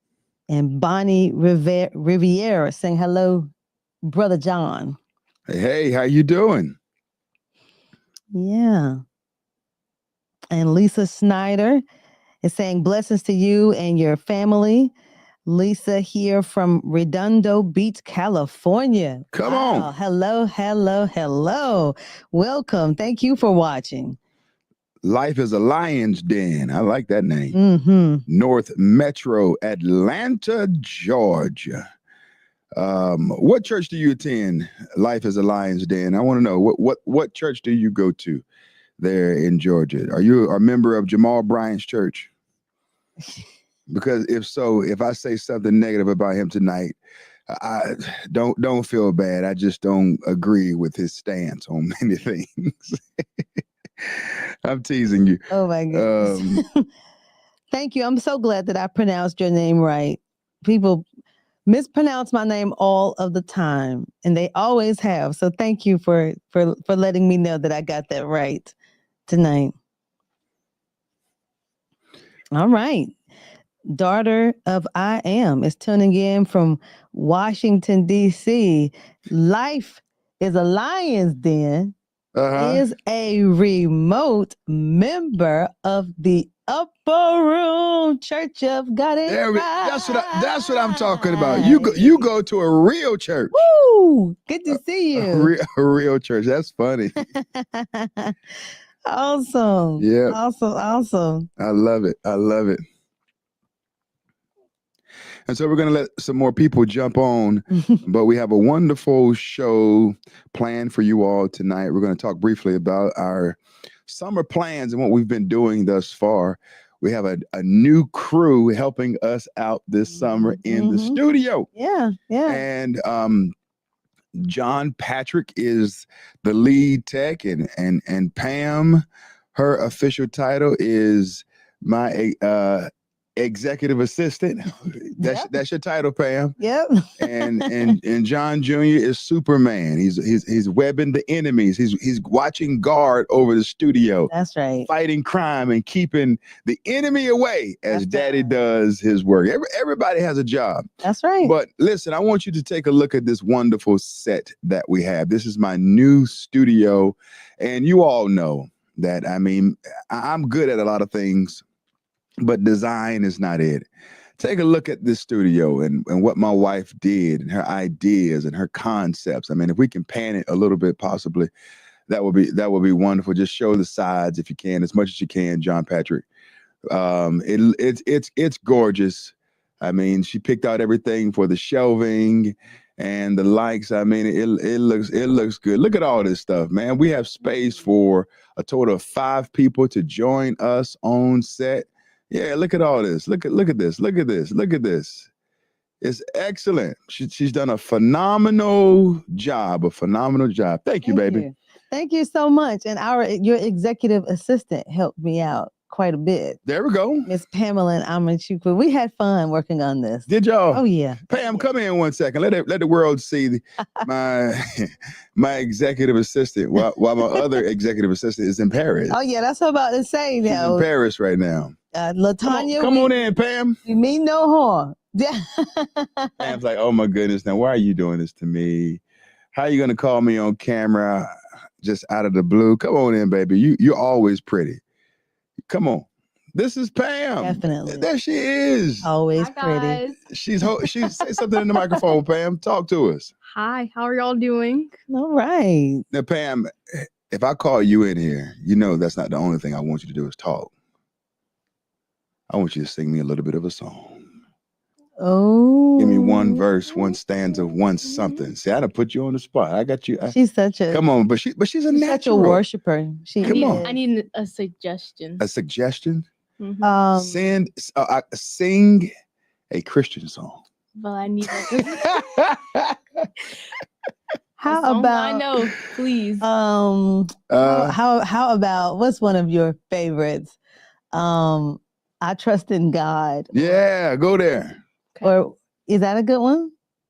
And Bonnie Riviera, Riviera saying hello, brother John. Hey, how you doing? Yeah. And Lisa Snyder is saying blessings to you and your family. Lisa here from Redondo Beach, California. Come Wow. on. Hello, hello, hello. Welcome. Thank you for watching. Life is a lion's den. I like that name. hmm North Metro, Atlanta, Georgia. Um, what church do you attend? Life is a Lion's Den. I want to know what what what church do you go to there in Georgia? Are you a member of Jamal Bryant's church? Because if so, if I say something negative about him tonight, I I- don't don't feel bad. I just don't agree with his stance on many things. I'm teasing you. Oh my goodness. Um, Thank you. I'm so glad that I pronounced your name right. People mispronounce my name all of the time, and they always have. So thank you for for for letting me know that I got that right tonight. All right. Daughter of I Am is tuning in from Washington, D.C. Life is a Lion's Den. uh-huh. is a remote member of the Upper Room Church of God. in There we, that's what I, that's what I'm talking about. You go, Christ. you go Uh, to a real church, Woo! Good to see a you. real, a real church. That's funny. awesome. uh, Yeah, Awesome. Awesome. I love it. I love it. And so we're gonna let some more people jump on, but we have a wonderful show planned for you all tonight. We're gonna talk briefly about our summer plans and what we've been doing thus far. We have a, a new crew helping us out this summer in the Mhm. studio. yeah. Yeah. And um, John Patrick is the lead tech, and and and Pam, her official title is my uh, executive assistant. That's Yep. that's your title, Pam. Yep. And and and John Jr. is Superman. He's he's he's webbing the enemies. He's he's watching guard over the studio, That's right. fighting crime and keeping the enemy away as That's Daddy right. does his work. Every, everybody has a job. That's right. But listen, I want you to take a look at this wonderful set that we have. This is my new studio. And you all know that, I mean, I- I'm good at a lot of things, but design is not it. Take a look at this studio and, and what my wife did and her ideas and her concepts. I mean, if we can pan it a little bit, possibly, that would be that would be wonderful. Just show the sides if you can, as much as you can, John Patrick um it it's it's it's gorgeous i mean she picked out everything for the shelving and the likes i mean it it looks it looks good look at all this stuff man we have space for a total of five people to join us on set yeah look at all this look at look at this look at this look at this it's excellent she, she's done a phenomenal job a phenomenal job thank you Thank baby you. Thank you so much. And our your executive assistant helped me out quite a bit. there we go Miss Pamela and Amachukwu. We had fun working on this. did y'all Oh yeah. Pam, come in one second. Let it, let the world see the- my my executive assistant while, while my other executive assistant is in Paris. Oh yeah, that's what I'm about to say She's in now. Paris right now. Uh, Come on, Latanya, come we, on in, Pam. we mean no harm. Yeah. Pam's like, oh my goodness, now why are you doing this to me? How are you gonna call me on camera just out of the blue? Come on in, baby. You you're always pretty. Come on. This is Pam. Definitely. Oh. There she is. Always Hi pretty. guys. She's ho- she's say something in the microphone, Pam. Talk to us. Hi, how are y'all doing? All right. Now, Pam, if I call you in here, you know that's not the only thing I want you to do is talk. I want you to sing me a little bit of a song. Oh. Give me one verse, one stanza, one something. See, I done put you on the spot. I got you. I- She's such a come on, but she, but she's a she's such a natural. worshiper. She I Come need, on. I need a suggestion. A suggestion: Mhm. um send, uh, uh, sing a Christian song. well, I need a, a uh, how song that I about know, please. um Uh, How, how how about what's one of your favorites? Um, I trust in God. yeah, go there. Okay. Or is that a good one?